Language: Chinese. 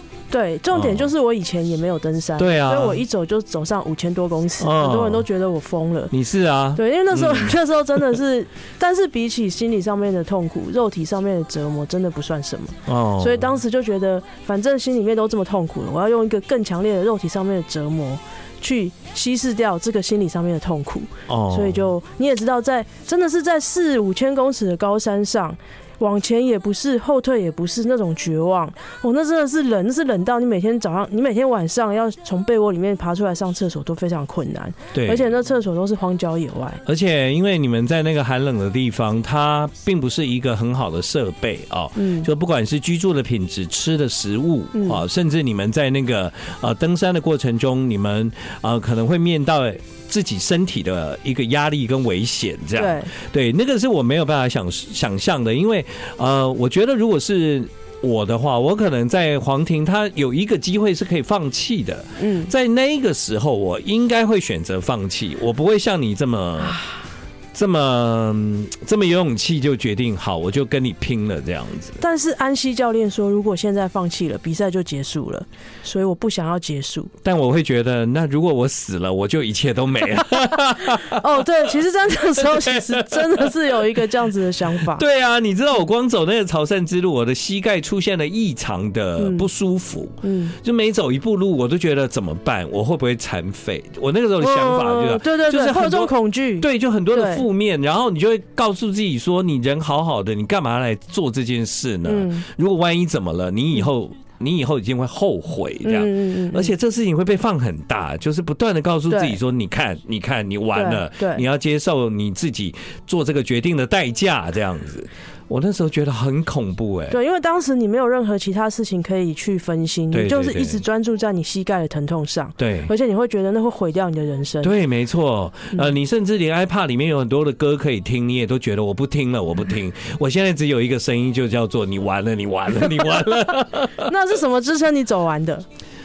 对，重点就是我以前也没有登山，哦对啊所以我一走就走上五千多公尺，哦很多人都觉得我疯了。你是啊，对，因为那时候、 那时候真的是，但是比起心理上面的痛苦，肉体上面的折磨真的不算什么，哦所以当时就觉得，反正心里面都这么痛苦了，我要用一个更强烈的肉体上面的折磨，去稀释掉这个心理上面的痛苦。哦所以就你也知道在，真的是在四五千公尺的高山上，往前也不是，后退也不是那种绝望。哦，那真的是冷，那是冷到你每天早上、你每天晚上要从被窝里面爬出来上厕所都非常困难，对，而且那厕所都是荒郊野外。而且因为你们在那个寒冷的地方，它并不是一个很好的设备哦。嗯，就不管是居住的品质、吃的食物嗯啊，甚至你们在那个呃登山的过程中，你们呃可能会面到自己身体的一个压力跟危险，这样对，对，啊那个是我没有办法想想象的，因为呃，我觉得如果是我的话，我可能在黄庭，他有一个机会是可以放弃的，嗯，在那个时候，我应该会选择放弃，我不会像你这么这么嗯这么有勇气就决定好，我就跟你拼了这样子。但是安西教练说，如果现在放弃了，比赛就结束了，所以我不想要结 束。但我会觉得，那如果我死了，我就一切都没了。哦，对，其实在那个时候，其实真的是有一个这样子的想法。对啊，你知道我光走那个朝圣之路，我的膝盖出现了异常的嗯不舒服，嗯，就每走一步路，我都觉得怎么办？我会不会残废？我那个时候的想法就是，嗯对对就对，是会有很这多。种恐惧。对，就很多的对负面，然后你就会告诉自己说，你人好好的，你干嘛来做这件事呢？嗯，如果万一怎么了，你以后你以后一定会后悔这样。嗯嗯嗯而且这事情会被放很大，就是不断的告诉自己对说：“你看，你看，你完了，对对你要接受你自己做这个决定的代价。”这样子，我那时候觉得很恐怖哎、对，因为当时你没有任何其他事情可以去分心，对你就是对对一直专注在你膝盖的疼痛上，对而且你会觉得那会毁掉你的人生。对，没错。嗯呃，你甚至连 iPad 里面有很多的歌可以听，你也都觉得我不听了，我不 听。我现在只有一个声音，就叫做“你完了，你完了，你完了那是什么支撑你走完 的？”，